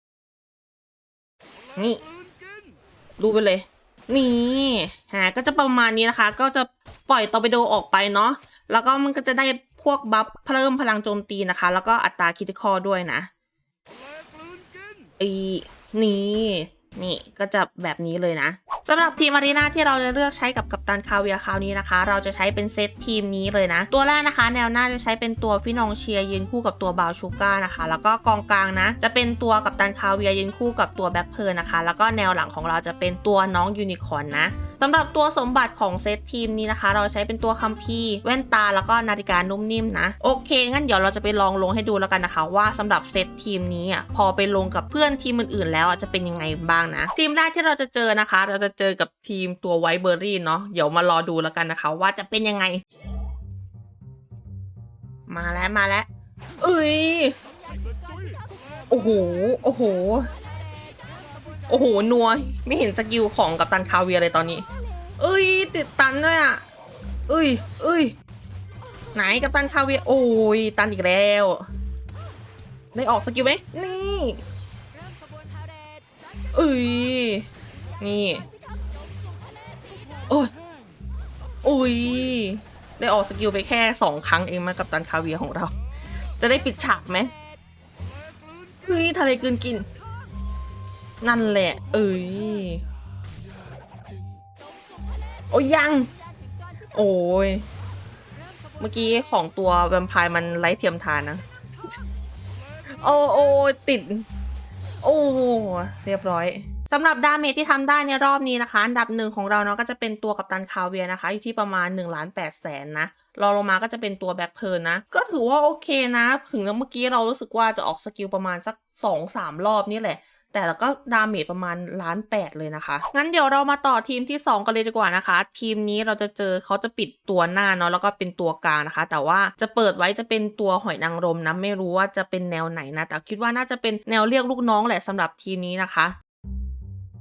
นี่ ดูไปเลย นี่ฮะก็จะประมาณนี้นะคะ ก็จะ ปล่อยตอร์ปิโดออกไปเนาะแล้วก็มันก็จะได้พวกบัฟเพิ่มพลังโจมตีนะคะ แล้วก็อัตราคิติคอด้วยนะอีนี่นี่ก็จะแบบนี้เลยนะสำหรับทีมอารีนาที่เราจะเลือกใช้กับกัปตันคาเวียคราวนี้นะคะ เราจะใช้เป็นเซตทีมนี้เลยนะ ตัวแรกนะคะ แนวหน้าจะใช้เป็นตัวพี่น้องเชียยืนคู่กับตัวบาวชูก้านะคะ แล้วก็กองกลางนะ จะเป็นตัวกัปตันคาเวียยืนคู่กับตัวแบ็คเพิร์นนะคะ แล้วก็แนวหลังของเราจะเป็นตัวน้องยูนิคอร์นนะ สำหรับตัวสมบัติของเซตทีมนี้นะคะ เราใช้เป็นตัวคัมภีร์แว่นตาแล้วก็นาฬิกานุ่มนิ่มนะ โอเค งั้นเดี๋ยวเราจะไปลองลงให้ดูแล้วกันนะคะ ว่าสำหรับเซตทีมนี้อะพอไปลงกับเพื่อนทีมอื่นๆแล้วอะจะเป็นยังไงบ้างนะ ทีมแรกที่เราจะเจอนะคะ เราจะเจอกับทีมตัวไวเบอร์รี่เนาะเดี๋ยวมารอดูแล้วกันนะคะ ว่าจะเป็นยังไง มาแล้วมาแล้วเอ้ยโอ้โหโอ้โห โอ้โหนัวไม่เห็นสกิลของกัปตันคาเวียเลยตอนนี้ เอ้ย ติดตันด้วยอะเอ้ยเอ้ยไหนกัปตันคาเวียโอ้ยตันอีกแล้ว ได้ออกสกิลไหมนี่เอ้ยนี่โอ้ยโอ้ยได้ออกสกิลไปแค่สองครั้งเองมากับตันคาเวียของเรา จะได้ปิดฉากไหมเฮ้ยทะเลกืนกิน นั่นแหละ เอ้ย โอ้ยยัง โอ้ย เมื่อกี้ของตัวแวมไพร์มันไร้เทียมทานนะ โอ้โอ้ติด โอ้เรียบร้อยสำหรับดาเมจที่ทำได้ในรอบนี้นะคะ อันดับหนึ่งของเราเนาะก็จะเป็นตัวกัปตันคาเวียนะคะ อยู่ที่ประมาณ1ล้าน8แสนนะรองลงมาก็จะเป็นตัวแบ็คเพิร์นนะ ก็ถือว่าโอเคนะ ถึงเมื่อกี้เรารู้สึกว่าจะออกสกิลประมาณสัก2-3 รอบนี่แหละ แต่แล้วก็ดาเมจประมาณล้านแปดเลยนะคะ งั้นเดี๋ยวเรามาต่อทีมที่ 2 กันเลยดีกว่านะคะ ทีมนี้เราจะเจอเขาจะปิดตัวหน้าเนาะแล้วก็เป็นตัวกลางนะคะ แต่ว่าจะเปิดไว้จะเป็นตัวหอยนางรมนะไม่รู้ว่าจะเป็นแนวไหนนะแต่คิดว่าน่าจะเป็นแนวเรียกลูกน้องแหละสำหรับทีมนี้นะคะ